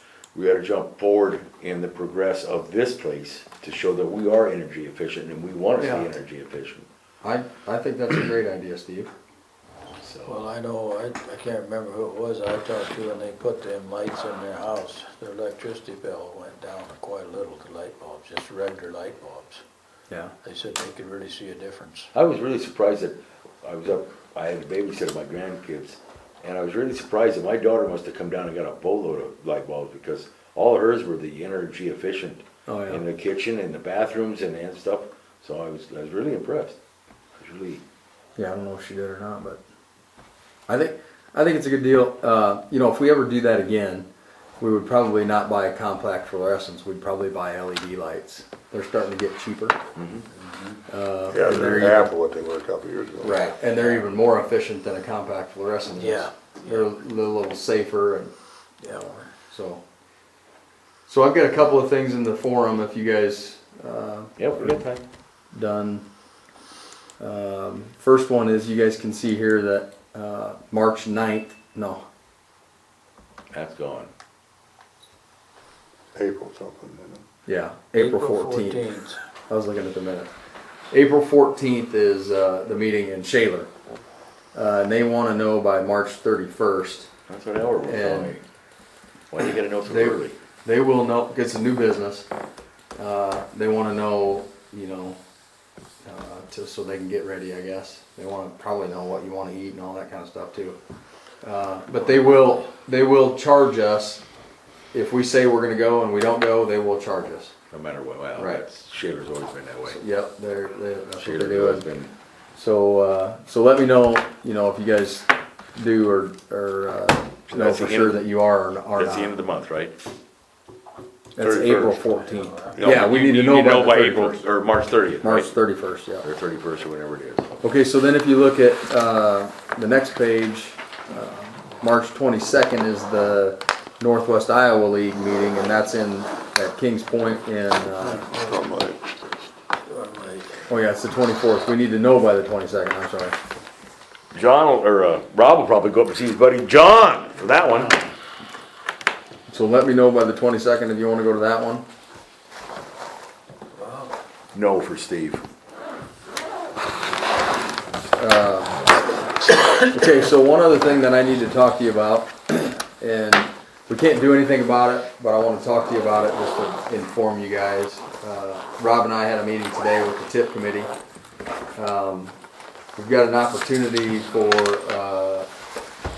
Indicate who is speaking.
Speaker 1: we gotta jump forward in the progress of this place to show that we are energy efficient and we wanna
Speaker 2: Yeah.
Speaker 1: be energy efficient,
Speaker 2: I, I think that's a great idea, Steve.
Speaker 1: so.
Speaker 3: Well, I know, I, I can't remember who it was I talked to, and they put them lights in their house. Their electricity bill went down quite a little, the light bulbs, just regular light bulbs.
Speaker 2: Yeah.
Speaker 3: They said they could really see a difference.
Speaker 1: I was really surprised that, I was up, I had to babysit my grandkids, and I was really surprised that my daughter must have come down and got a boatload of light bulbs, because all hers were the energy efficient.
Speaker 2: Oh, yeah.
Speaker 1: In the kitchen, and the bathrooms and, and stuff, so I was, I was really impressed, I was really.
Speaker 2: Yeah, I don't know if she did or not, but I think I think it's a good deal. Uh, you know, if we ever do that again, we would probably not buy a compact fluorescence. We'd probably buy LED lights. They're starting to get cheaper. Uh,
Speaker 4: Yeah,
Speaker 2: and
Speaker 4: they're
Speaker 2: even-
Speaker 4: half of what they were a couple years ago.
Speaker 2: right, and they're even more efficient than a compact fluorescent. is.
Speaker 3: Yeah.
Speaker 2: they're a little, little safer and
Speaker 3: Yeah, well,
Speaker 2: so. So I've got a couple of things in the forum. If you guys uh,
Speaker 1: Yeah, we got time.
Speaker 2: done. Um, first one is you guys can see here that uh, March 9th, no,
Speaker 1: That's gone.
Speaker 4: April something, you know.
Speaker 2: yeah, April, 14th.
Speaker 3: 14th.
Speaker 2: I was looking at the minute. April 14th is uh, the meeting in Shaler. Uh, and they want to know by March 31st.
Speaker 1: That's what Elmer was telling me.
Speaker 2: And-
Speaker 1: Why you gotta know so
Speaker 2: They-
Speaker 1: early?
Speaker 2: They will know, it's a new business. Uh, they want to know, you know, uh, to, so they can get ready, I guess. They want to probably know what you want to eat and all that kind of stuff too. Uh, but they will, they will charge us if we say we're going to go and we don't go. They will charge us.
Speaker 1: No matter what, well,
Speaker 2: Right.
Speaker 1: that's, Shaler's always been that way.
Speaker 2: Yep, they're, they that's what
Speaker 1: Shaler's
Speaker 2: they're
Speaker 1: always
Speaker 2: doing.
Speaker 1: been,
Speaker 2: So, uh, so let me know, you know, if you guys do or, or, uh,
Speaker 1: So
Speaker 2: know
Speaker 1: that's
Speaker 2: for
Speaker 1: the
Speaker 2: sure
Speaker 1: end-
Speaker 2: that you are or are
Speaker 1: that's the end of
Speaker 2: not.
Speaker 1: the month, right?
Speaker 2: That's
Speaker 1: 31st.
Speaker 2: April fourteenth.
Speaker 1: No,
Speaker 2: Yeah, we
Speaker 1: you-
Speaker 2: need to
Speaker 1: you
Speaker 2: know by the
Speaker 1: April,
Speaker 2: 31st.
Speaker 1: or March thirtieth,
Speaker 2: March
Speaker 1: right?
Speaker 2: thirty-first, yeah.
Speaker 1: Or thirty-first, or whenever it is.
Speaker 2: Okay, so then if you look at, uh, the next page, uh, March twenty-second is the Northwest Iowa League meeting, and that's in, at Kings Point in, uh,
Speaker 4: Something like,
Speaker 3: Well, like,
Speaker 2: oh yeah, it's the twenty-fourth. We need to know by the twenty-second, I'm sorry.
Speaker 1: John, will- or, uh, Rob will probably go up and see his buddy John for that one.
Speaker 2: So let me know by the twenty-second if you wanna go to that one.
Speaker 1: No for Steve.
Speaker 2: Okay, so one other thing that I need to talk to you about, and we can't do anything about it, but I want to talk to you about it just to inform you guys. Uh, Rob and I had a meeting today with the TIP committee. Um, We've got an opportunity for, uh,